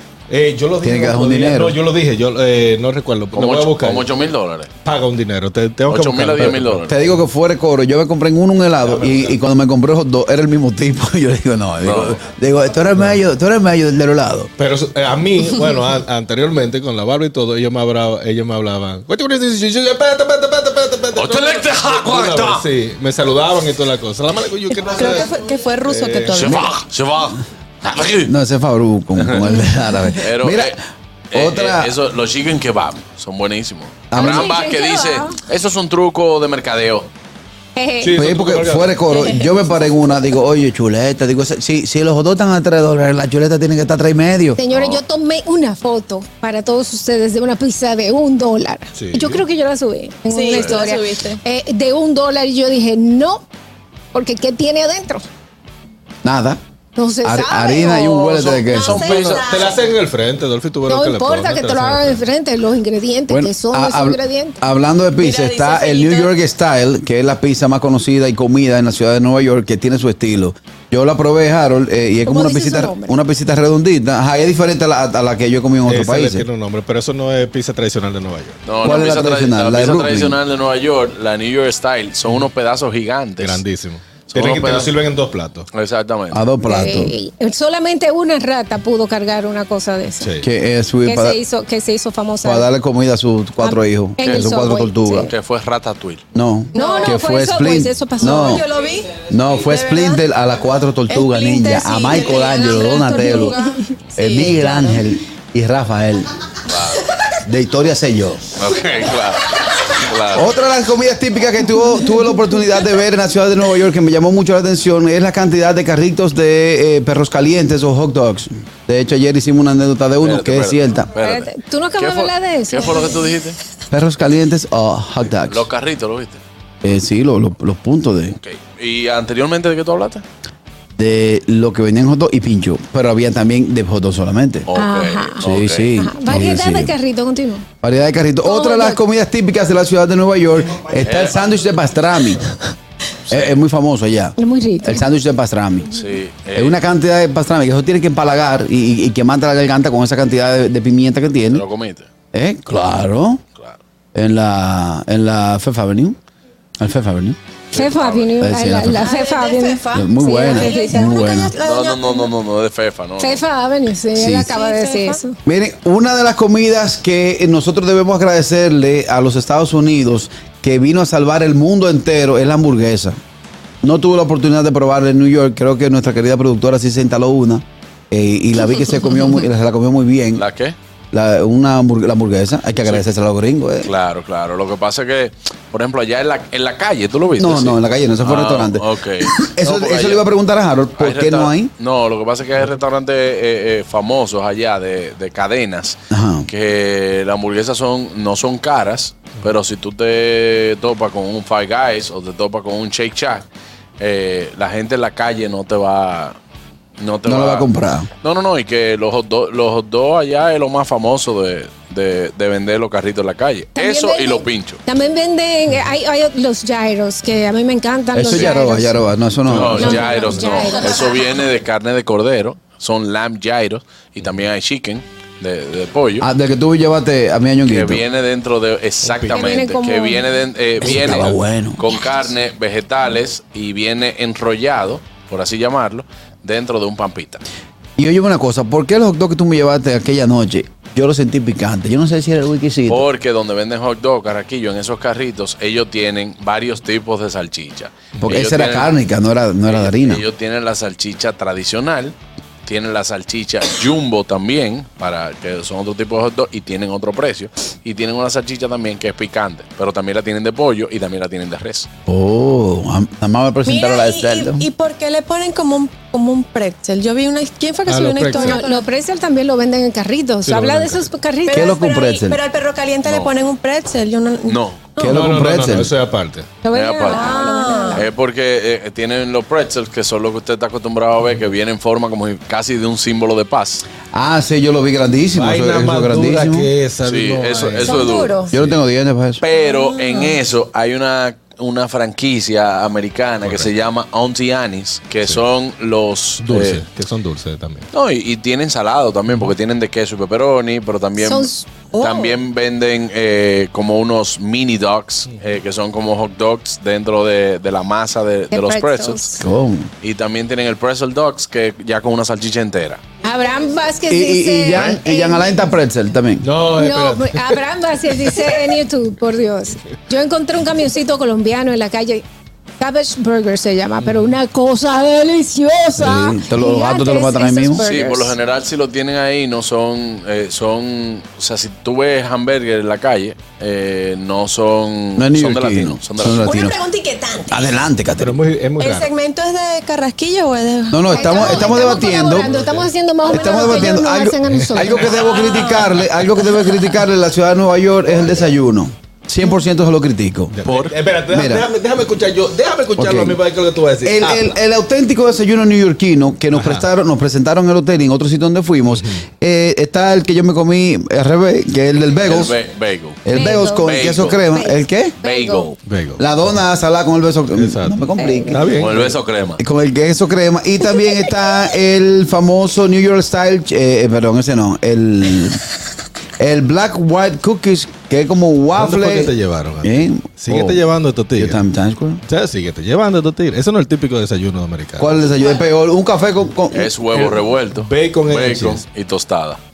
Eh, yo lo dije. Tiene que el dar otro un día. dinero. No, yo lo dije, yo eh, no recuerdo. Como lo voy a buscar. 8 mil dólares. Paga un dinero. Te, tengo que 8 mil a buscarlo, 10 mil espérate. dólares. Te digo que fuera de coro. Yo me compré en uno un helado y, y cuando me compré los dos era el mismo tipo. Yo le digo, no, digo, digo tú eres medio, tú eres medio del del helado. Pero eso, eh, a mí, bueno, a- anteriormente con la barba y todo, ellos me, hablaban, ellos me hablaban. "Oye, espérate, espérate, espérate, espérate, espérate". Oye, le te jaco, Una está. vez, Sí, me saludaban y toda la cosa. La mala que yo que no Creo sé. Eh, que fue, que fue ruso que tú Se hablaste. va, se va. Aquí. No, ese es Fabru con, con el de árabe. Pero, Mira, eh, eh, otra. eh, eso, los chicken kebab son buenísimos. Ah, Abraham chicken Vázquez kebab. dice, eso es un truco de mercadeo. Sí. Jeje. Eh, Sí, eso tú Pues, porque cargas. fuera de coro, yo me paré en una, digo, oye, chuleta, digo, si, si los dos están a tres dólares, la chuleta tiene que estar a tres y medio. Señores, yo tomé una foto para todos ustedes de una pizza de un dólar. Sí. Yo creo que yo la subí en Sí, tú una la historia. subiste. Eh, de un dólar y yo dije, no, porque ¿qué tiene adentro? Nada. No se Har- sabe. harina y un o- huelete de queso. no Son sé, pesos. ¿sabes? Te la hacen en el frente, Dolphy. Tú verás No que le importa pongan, que te la lo hacen en el hagan frente. enfrente, los ingredientes, que son a- esos hab- ingredientes. Hablando de pizza, Mira, está dice el New Fellito- York Style, que es la pizza más conocida y comida en la ciudad de Nueva York, que tiene su estilo. Yo la probé, Harold, eh, y es como ¿Cómo una dice su pisita, nombre? una pisita redondita. Ajá, es diferente a la, a la que yo comí en otros Esa le países. tiene un nombre, pero eso no es pizza tradicional de Nueva York. No, ¿Cuál es la pizza tra- tradicional? La de pizza Brooklyn. tradicional de Nueva York, la New York Style, son unos pedazos gigantes. Grandísimo. Son Tienen unos que te lo pedazos- sirven en dos platos. Exactamente. A dos platos. Eh, solamente una rata pudo cargar una cosa de esa. Sí. Que es Que, para, se hizo, que se hizo famosa. para darle comida a sus cuatro Ah, hijos, en a el sus cuatro Subway, tortugas. sí. Que fue Ratatouille. No, No, no, que fue fue eso, Splint. pues, eso pasó. No, No, Yo lo vi. no, fue ¿De Splinter a las cuatro tortugas Splinter, ninja, a sí, que Michael le ganan Angelo, a las Donatello, tortugas. eh, Sí, Miguel claro. Ángel y Rafael. De historia sé yo. Ok, claro. claro. Otra de las comidas típicas que tuvo- tuve la oportunidad de ver en la ciudad de Nueva York que me llamó mucho la atención es la cantidad de carritos de eh, perros calientes o hot dogs. De hecho, ayer hicimos una anécdota de uno Espérate, que es espérate, cierta. espérate. Tú no acabas ¿Qué de fue- hablar de eso. ¿Qué fue lo que tú dijiste? Perros calientes o hot dogs. Los carritos, ¿lo viste? Eh, sí, lo- lo- los puntos de, Ok. ¿Y anteriormente de qué tú hablaste? de lo que venían hot dogs y pincho. Pero había también de hot dogs solamente. Ok, Ajá. Sí, ok. sí. Ajá, variedad Sí, sí. de carrito, continúa. Variedad de carritos. Otra de las comidas típicas de la ciudad de Nueva York está el sándwich de pastrami. Es, es muy famoso allá. Es muy rico. El sándwich de pastrami. Sí, eh. Es una cantidad de pastrami que eso tiene que empalagar y, y, y quemarte la garganta con esa cantidad de, de pimienta que ¿Te tiene. lo comiste? ¿Eh? Claro. Claro. En la, en la Fifth Avenue. En Fifth Avenue. Fef Avenue, Eh, sí, la, la la Fefa. Fefa Ah, de Avenue. Fefa. Muy Sí, buena, la Fefa. muy buena. No, no, no, no, no, no, de Fefa, no. no. Fefa Avenue, sí, Sí. él acaba Sí, de decir Fefa. eso. Miren, una de las comidas que nosotros debemos agradecerle a los Estados Unidos que vino a salvar el mundo entero es la hamburguesa. No tuve la oportunidad de probarla en New York. Creo que nuestra querida productora sí se instaló una. eh, y la vi que se, comió muy- se la comió muy bien. ¿La qué? La, una hamburg- la hamburguesa. Hay que agradecerse a los gringos. eh. Claro, claro. Lo que pasa es que, por ejemplo, allá en la, en la calle, ¿tú lo viste? No, Sí. no, en la calle no, eso fue Ah, restaurante. Ok. Eso, No, porque eso allá- le iba a preguntar a Harold, ¿por hay qué no restauran- hay? No, lo que pasa es que hay restaurantes eh, eh, famosos allá de, de cadenas Ajá. que las hamburguesas son, no son caras, pero si tú te topas con un Five Guys o te topas con un Shake Shack, eh, la gente en la calle no te va... No, te No lo va a comprar. No, no, no, y que los hot dog, los hot dog allá es lo más famoso de, de- de vender los carritos en la calle. También Eso y venden- los pinchos. También venden, eh, hay, hay los gyros, que a mí me encantan Eso los ya gyros. roba, ya roba. No, eso no. No, no, gyros no, no. gyros. Eso viene de carne de cordero. Son lamb gyros. Y también hay chicken de, de pollo. Ah, de que tú llevaste a mi año que viene dentro de. Exactamente. Que viene como- Que viene, de- eh, Eso viene estaba bueno. con carne, vegetales y viene enrollado, por así llamarlo, dentro de un pampita. Y oye una cosa, ¿por qué los hot dogs que tú me llevaste aquella noche? Yo lo sentí picante. Yo no sé si era el wikisito. Porque donde venden hot dog, carraquillo, en esos carritos, ellos tienen varios tipos de salchicha. porque Oh, Ellos esa era tienen- cárnica, no era, no era de harina. Ellos tienen la salchicha tradicional, tienen la salchicha jumbo también, para que son otro tipo de hot dog y tienen otro precio. Y tienen una salchicha también que es picante, pero también la tienen de pollo y también la tienen de res. Oh, am- nada más me presentaron Mira, la de y- cerdo. y, y por qué le ponen como un, como un pretzel? Yo vi una. ¿Quién fue que Ah, subió los una pretzels. historia? No, los pretzel también lo venden en carritos. Sí, lo Habla de venden en esos carritos. ¿Qué es lo que un pero, ahí- pretzel? pero al perro caliente le No. ponen un pretzel. Yo no. No. ¿Qué es lo No, con no, no, no, pretzel? no, eso es aparte. Lo Es venden en- aparte. Ah. Es porque eh, tienen los pretzels, que son los que usted está acostumbrado a ver, que vienen en forma como si- casi de un símbolo de paz. Ah, sí, yo lo vi grandísimo. Eso, Vaina eso más es dura grandísimo. que esa, Sí, no eh. eso- hay. eso- Son es duro. duros. Yo no tengo dientes para eso. Pero en eso hay una, una franquicia americana que se llama Auntie Annie's, que son los... Dulce, eh, que son dulces también. No, y, y tienen salado también, porque tienen de queso y pepperoni, pero también, Son s- oh. también venden eh, como unos mini dogs, eh, que son como hot dogs dentro de, de la masa de, de De los pretzels. pretzels. Con- Y también tienen el pretzel dogs, que ya con una salchicha entera. Abraham Vázquez Y, y, dice. eh, y Jan, y en- Jan Alain está pretzel también. No, No, espérate. Abraham Vázquez dice en YouTube, por Dios. Yo encontré un camioncito colombiano en la calle. Cabbage Burger se llama, pero una cosa deliciosa. Sí, te lo- los gatos te lo Gigantes matan ahí esos mismo. Sí, burgers. por lo general si lo tienen ahí no son, eh, son, o sea, si tú ves hamburger en la calle, eh, no son, No es son de neoyorquino, latino, son de son latino. Una latino. pregunta Ah, inquietante. Adelante, Pero Catero. es muy, es muy ¿El raro. segmento es de Carrasquillo o es de.? No, no, estamos, estamos, debatiendo. colaborando, Estamos haciendo más o menos Estamos lo que debatiendo. ellos nos Algo, hacen a nosotros. algo que debo criticarle, algo que debo criticarle a la ciudad de Nueva York es el desayuno. 100% se lo critico. Eh, Espérate, deja- Mira. déjame, déjame escuchar yo. Déjame escucharlo Ok. a mí para ver qué es lo que tú vas a decir. El, Ah, el- el auténtico desayuno neoyorquino que nos prestaron, nos presentaron en el hotel y en otro sitio donde fuimos, eh, está el que yo me comí al revés, que es el del El Bagels. El, ba- bagel. Bagels con Bagel. queso crema. ¿El qué? Bagel. Vego. La dona salada con el beso crema. Exacto. No me complique. Está bien. Con el beso crema. Con el queso crema. Y también está el famoso New York Style, eh, eh, perdón, ese no, el, el Black White Cookies, que es como ¿Dónde waffle. fue que te llevaron? Andy? ¿Eh? Síguete Oh. llevando estos Yo tigres. estaba en Times Square. O sea, síguete llevando estos tigres. Eso no es el típico desayuno americano. ¿Cuál desayuno es peor? Un café con. con- Es huevo revuelto. bacon and cheese. y tostada.